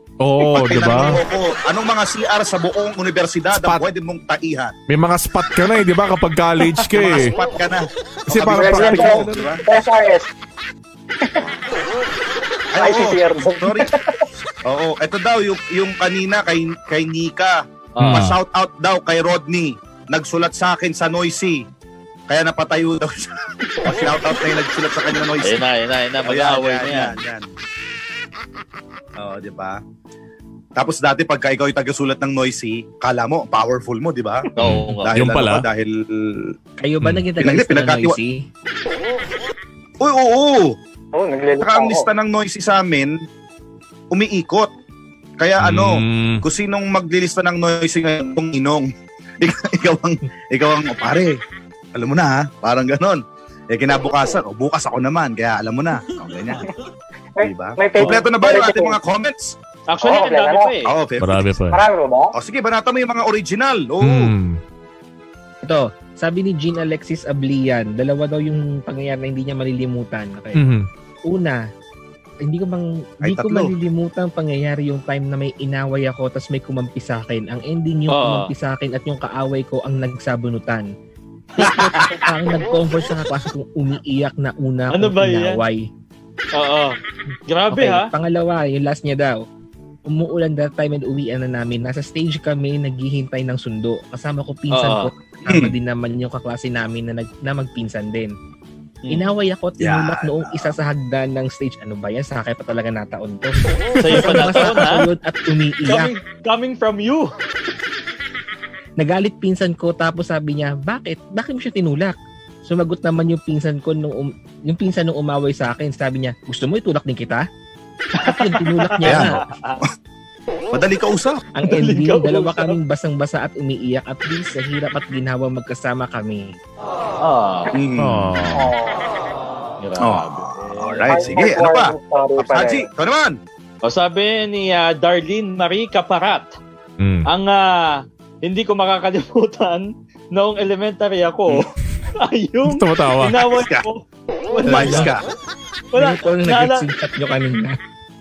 Oo, Oh, Pag di ba? tinanong mo Ako, anong mga CR sa buong universidad ang Spot. pwede mong taihan? May mga spot ka na eh, di ba? Kapag college ka Mga eh. spot ka na. Kasi Kapag parang present practical. mo, di ba? SRS, Ay, Ay, oo. si CR. Sorry. Oo, ito daw yung yung kanina kay kay Nika. Ah. Pa-shout out daw kay Rodney. Nagsulat sa akin sa Noisy. Kaya napatayo daw siya. Pa-shout out na yung nagsulat sa kanya na Noisy. Ayun na, ayun na, ayun na. Mag-aaway na yan. yan. Oo, di ba? Tapos dati pagka ikaw yung tagasulat ng Noisy, kala mo, powerful mo, di ba? Oo nga. Dahil Yung ano pala. ba, dahil... Kayo ba naging Pinag- tagalista na pinagkatiwa- noisy? Uy, oo, oo! Oo, naglilito Saka ang ako. lista ng Noisy sa amin, umiikot. Kaya ano, Hmm. Mm. kung sinong maglilista ng noise ngayon, kung inong. Ikaw, ikaw ang, ikaw ang, "O, pare, alam mo na ha, parang ganon. Eh, kinabukasan, o bukas ako naman, kaya alam mo na. O, ganyan. Diba? May paper. Kompleto na ba yung ating mga comments? Actually, Oo, ang dami wala. pa eh. Oo, okay. Marami pa. Marami ba ba? O, sige, banata mo yung mga original. Oh, Oo. Mm. Ito, sabi ni Jean Alexis Ablian, dalawa daw yung pangyayari na hindi niya malilimutan. Okay. Mhm. Una, hindi ko mang Ay, hindi ko tatlo. malilimutan ang pangyayari yung time na may inaway ako tapos may kumampi sa akin. Ang ending yung Oo. kumampi sa akin at yung kaaway ko ang nagsabunutan. ang nag-comfort sa kaklase kong umiiyak na una Ano kong ba yan? inaway. Oo. Grabe Okay, ha. pangalawa, yung last niya daw. Umuulan that time and uwian na namin. Nasa stage kami, naghihintay ng sundo. Kasama ko pinsan Oo. ko. Kasama din naman yung kaklase namin na, nag, na magpinsan din. Hmm. Inaway ako at tinulak Yeah. noong isa sa hagdan ng stage. Ano ba yan? Sa akin pa talaga nataon to. Sa'yo pa nataon ha. Nakasunod at umiiyak. Coming, coming from you. Nagalit pinsan ko tapos sabi niya, bakit? Bakit mo siya tinulak? Sumagot naman yung pinsan ko nung um- yung pinsan nung umaway sa akin, sabi niya, gusto mo itulak din kita? At yun, tinulak niya Ayan. na. Madali ka usap. Ang Galing ending, ka, dalawa Usap. kaming basang-basa at umiiyak at least sa hirap at ginawa magkasama kami. Ah, Mm. Oh. grabe. Oh. Alright, sige. Ano pa? Saji, ikaw naman. O sabi ni ah, Darlene Marie Caparat, Mm. ang ah, hindi ko makakalimutan noong elementary ako ay yung Tumatawa. inaway ko. Wala, Miles ka. wala. Ganito ang Naala, nag-gets yung chat nyo kanina.